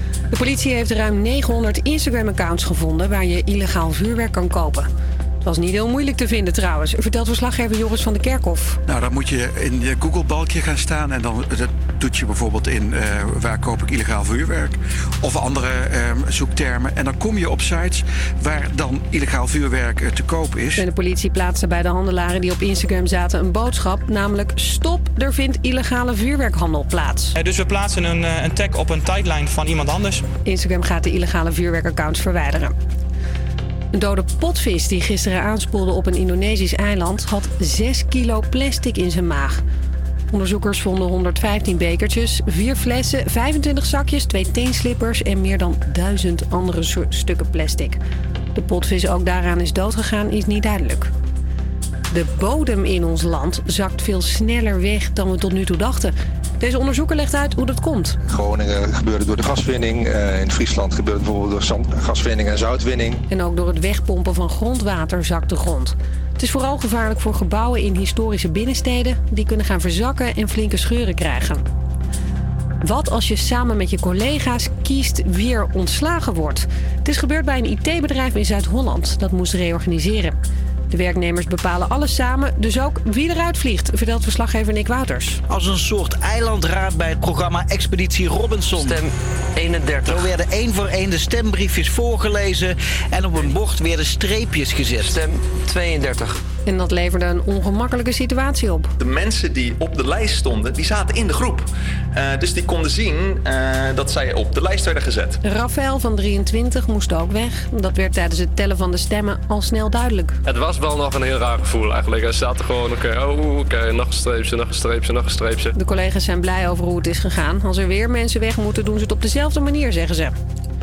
De politie heeft ruim 900 Instagram-accounts gevonden... waar je illegaal vuurwerk kan kopen. Het was niet heel moeilijk te vinden trouwens, vertelt verslaggever Joris van der Kerkhof. Nou, dan moet je in je Google-balkje gaan staan en dan dat doet je bijvoorbeeld in uh, waar koop ik illegaal vuurwerk of andere uh, zoektermen. En dan kom je op sites waar dan illegaal vuurwerk uh, te koop is. En de politie plaatste bij de handelaren die op Instagram zaten een boodschap, namelijk stop, er vindt illegale vuurwerkhandel plaats. dus we plaatsen een, een tag op een tijdlijn van iemand anders. Instagram gaat de illegale vuurwerkaccounts verwijderen. Een dode potvis die gisteren aanspoelde op een Indonesisch eiland had 6 kilo plastic in zijn maag. Onderzoekers vonden 115 bekertjes, 4 flessen, 25 zakjes, 2 teenslippers en meer dan 1000 andere stukken plastic. De potvis ook daaraan is doodgegaan is niet duidelijk. De bodem in ons land zakt veel sneller weg dan we tot nu toe dachten. Deze onderzoeker legt uit hoe dat komt. Groningen gebeurde door de gaswinning. Uh, in Friesland gebeurt het bijvoorbeeld door gaswinning en zoutwinning. En ook door het wegpompen van grondwater zakt de grond. Het is vooral gevaarlijk voor gebouwen in historische binnensteden. Die kunnen gaan verzakken en flinke scheuren krijgen. Wat als je samen met je collega's kiest wie er ontslagen wordt? Het is gebeurd bij een IT-bedrijf in Zuid-Holland dat moest reorganiseren. De werknemers bepalen alles samen, dus ook wie eruit vliegt, vertelt verslaggever Nick Wouters. Als een soort eilandraad bij het programma Expeditie Robinson. Stem 31. Zo werden één voor één de stembriefjes voorgelezen en op een bord werden streepjes gezet. Stem 32. En dat leverde een ongemakkelijke situatie op. De mensen die op de lijst stonden, die zaten in de groep. Uh, dus die konden zien uh, dat zij op de lijst werden gezet. Rafael van 23 moest ook weg. Dat werd tijdens het tellen van de stemmen al snel duidelijk. Het was wel nog een heel raar gevoel eigenlijk. Hij zat er gewoon, oké, oh, okay, nog een nog een nog een. De collega's zijn blij over hoe het is gegaan. Als er weer mensen weg moeten, doen ze het op dezelfde manier, zeggen ze.